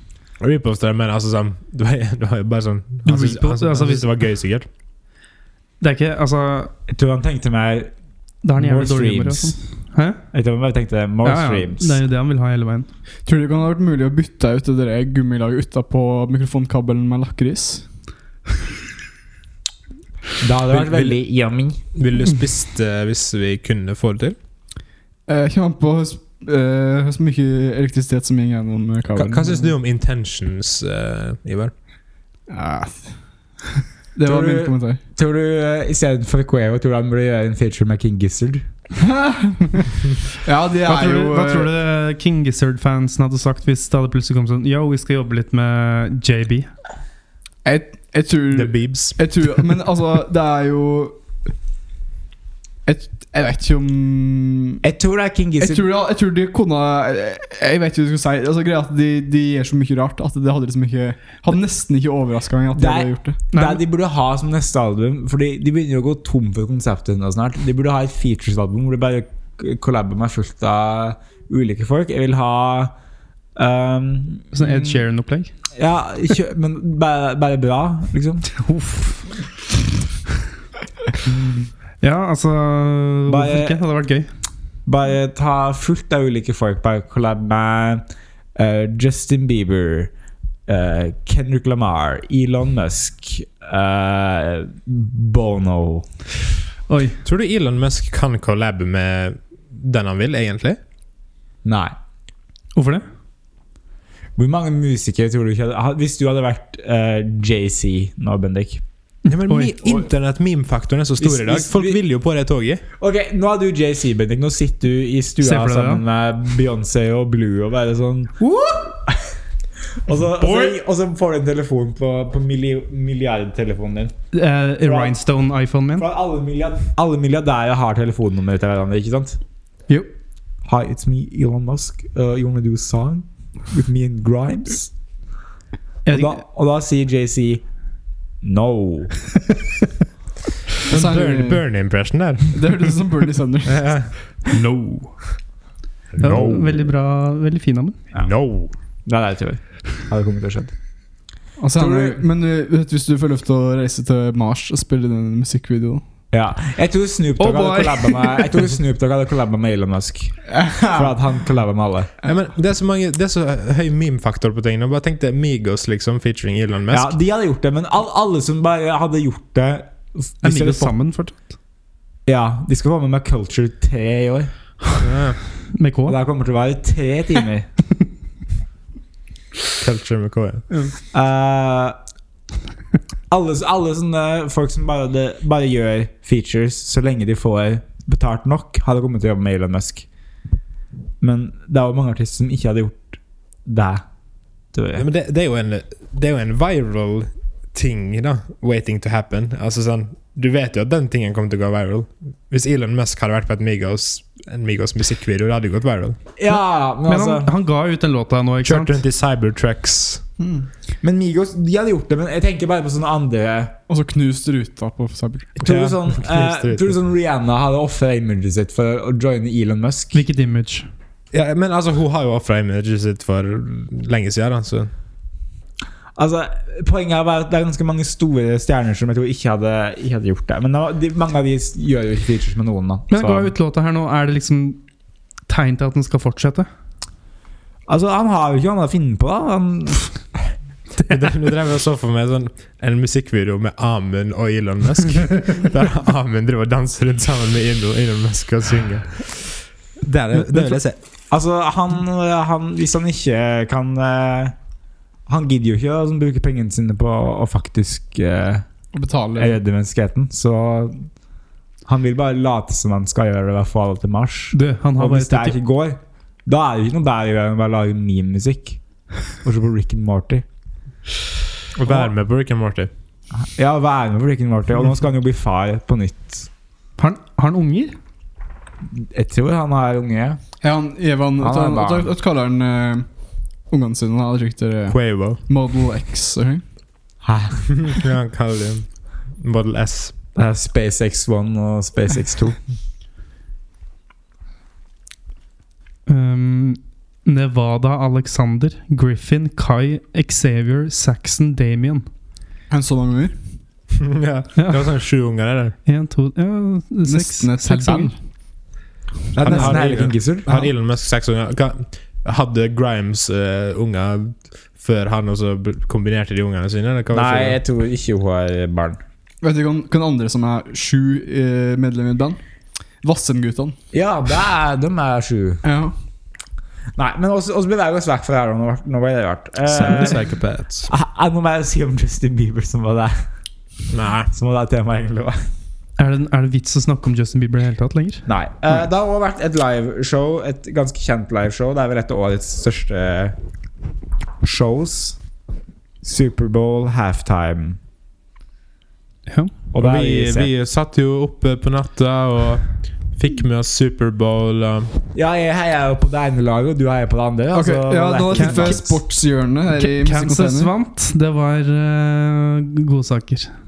reposta det, men altså sånn Det var, det var jo bare sånn Du Han syntes reposter, han syntes- han altså, hvis- syntes det var gøy, sikkert. Det er ikke Altså, Jeg tror han tenkte mer da har han More jævlig dårlig humor. og streams. sånn. Hæ? Jeg tror han bare tenkte more Ja, ja. streams. Det er jo det han vil ha hele veien. Tror du det kan ha vært mulig å bytte ut det der gummilaget utapå mikrofonkabelen med lakris? Da hadde det vært Vil- veldig yummy. Ville du spist det hvis vi kunne få det til? Eh, Kommer an på s- eh, så mye elektrisitet som går gjennom eh, Hva, kabelen. hva syns du om intentions, eh, Ivar? Ja. Det Tror var du- min kommentar. Tror du eh, istedenfor Quavo tror du han burde gjøre en feature med King Gizzard? ja, de er Hva tror, jo eh, du, hva tror du King Gizzard-fansen hadde sagt hvis det hadde plutselig kom sånn Yo, vi skal jobbe litt med JB. Jeg, jeg tror The Beebs. Jeg tror, Men altså, det er jo Jeg, jeg vet ikke om Jeg tror det er King jeg Gizzard. tror, jeg tror de kunne Jeg jeg vet ikke hva jeg skal si. Altså, greia er at de, de gjør så mye rart at det hadde liksom ikke Hadde nesten ikke overraska meg at de Nei. hadde gjort det. Det er de burde ha som neste album Fordi de begynner jo å gå tom for konseptet nå snart. De burde ha et features-album hvor de bare k- collaber med fullt av ulike folk. Jeg vil ha um, Sånn Ed Sheeran-opplegg. Ja, kjø, men bare, bare bra, liksom. Ja, altså Hvorfor Bare- ikke? Det hadde vært gøy. Bare ta fullt av ulike folk. Bare collab med eh, Justin Bieber, eh, Kendrick Lamar, Elon Musk, eh, Bono Oi. Tror du Elon Musk kan collabe med den han vil, egentlig? Nei. Hvorfor det? Hvor mange musikere tror du ikke hadde ha- Hvis du hadde vært eh, JC nå, Bendik Ja, men Oi. mi- Internett-meme-faktoren er så stor Hvis- i dag. hvis Folk vi- vil jo på det toget. Ok, nå er du JC, Bendik. Nå sitter du i stua Se for deg det, sammen med Beyoncé og Blue og bare sånn og, så, og, så, Boy. og så får du en telefon på, på milli, milliardtelefonen din. Eh, Rhinestone-iPhonen min? For alle, milliard, alle milliardærer har telefonnummeret til hverandre, ikke sant? Jo. Hi, it's me, Elon Musk. Uh, you wanna do a song with me and Grimes? Jeg Og da, vet ikke. og da sier JC no. Og så er det- Sånn Burn, burn impression der. Det hørtes ut som Bernie Sanders. no. Ja, No. Veldig bra. Veldig fin av den. No. Nei, det tror jeg. Hadde kommet til å skjedd. Altså, Tror han er- men du vet, hvis du får lov til å reise til Mars og spille den musikkvideoen Ja. Jeg tror Snoop Dogg Oh boy. hadde collabet med Jeg tror Snoop Dogg hadde collabet med Elon Musk. For at han collabet med alle. Ja, men det, er så mange, det er så høy meme-faktor på tingene. Bare tenk deg Migos liksom, featuring Elon Ja, Musk. De hadde gjort det, men all, alle som bare hadde gjort det hvis de Er de hadde jo fått- sammen fortsatt? Ja, De skal være med med Culture 3 i år. Ja. Med K? Og det her kommer til å være tre timer. Culture med K, ja. Eh, alle, alle sånne folk som bare, hadde- bare gjør features så lenge de får betalt nok, hadde kommet til å jobbe med Elon Musk. Men det er jo mange artister som ikke hadde gjort det. Tror Ja, jeg. men det, det, er jo en, det er jo en viral ting, da. Waiting to happen. Altså sånn Du vet jo at den tingen kommer til å gå viral. Hvis Elon Musk hadde vært på et Migos, en Migos musikkvideo, det hadde gått viral. Ja, men, Men altså han, han ga ut den låta nå, ikke Kjørt sant? rundt i cybertrucks. Men Migos de hadde gjort det, men jeg tenker bare på sånne andre Og så knust ruta på Cyber. Tror Ja, du sånn, eh, knust ut. tror du sånn Rihanna hadde ofra imaget sitt for å joine Elon Musk? Hvilket image? Ja, men altså, hun har jo ofra imaget sitt for lenge siden, da, så Altså, Poenget er bare at det er ganske mange store stjerner som jeg tror ikke hadde, ikke hadde gjort det. Men da- de, mange av de s- gjør jo ikke features med noen. da Men han Så- ga ut låta her nå. Er det liksom tegn til at den skal fortsette? Altså, Han har jo ikke noe annet å finne på. da han, Nå drev jeg og så for meg sånn, en musikkvideo med Amund og Elon Musk. Der Amund driver og danser rundt sammen med Elon, Elon Musk og synger. Det er det- det vil jeg se. Altså, han, han Hvis han ikke kan eh, Han gidder jo ikke å sånn, bruke pengene sine på å å faktisk eh, Og betale redde menneskeheten, så han vil bare late som han skal gjøre det ved å få alle til Mars. Du, han har Og hvis det bare ikke går, da er det ikke noe bedre å gjøre enn å bare lage meme-musikk. Og se på Rick and Morty. Og være med på Rick and Morty. Ja, være med på Rick and Morty. Og nå skal han jo bli far på nytt. Har han, har han unger? Jeg tror han er unge. Ja, han, Evan, Han er vet du han- barn. vet du hva kaller han eh, ungene sine? da? Jeg tror ikke det er Quavo. eh, Model X. eller? Hæ? Ja, han kaller det Model S. Det er SpaceX 1 og SpaceX 2. Um, Nevada, Alexander, Griffin, Kai, Xavier, Saxon, Damien. Han så mange unger. ja, det var sånn sju unger der. Én, to Ja, seks. Nesten et helt seks band. unger. Det er Han- han nesten er hele jo- King Gizzard. Har Elon Musk seks unger? Hva- Hadde Grimes eh, unger før han også b- kombinerte de ungene sine? Eller hva var Nei, det? jeg tror ikke hun har barn. Vet du hvem hvem andre som er sju eh, medlemmer i et band? Vassendguttene. Ja, det er, de er sju. Ja. Nei, men oss, oss beveger oss vekk fra det her. Nå, nå ble det rart. Eh, Send psychopaths. jeg, jeg må bare si om Justin Bieber som var det, Nei. som var det temaet egentlig var. Er det, er det vits å snakke om Justin Bieber i det hele tatt lenger? Nei. Eh, det har også vært et liveshow, et ganske kjent liveshow. Det er vel et av årets største shows. Superbowl halftime. Ja. Og Og det har vi, vi sett. vi satt jo oppe på natta og fikk med oss Superbowl. Og Ja, jeg heier jo på det ene laget, og du heier på det andre. Ok, altså, ja, det er Nå ikke- tipper jeg sportshjørnet her i Kansas Musikkcontainer. vant. Det var eh, godsaker.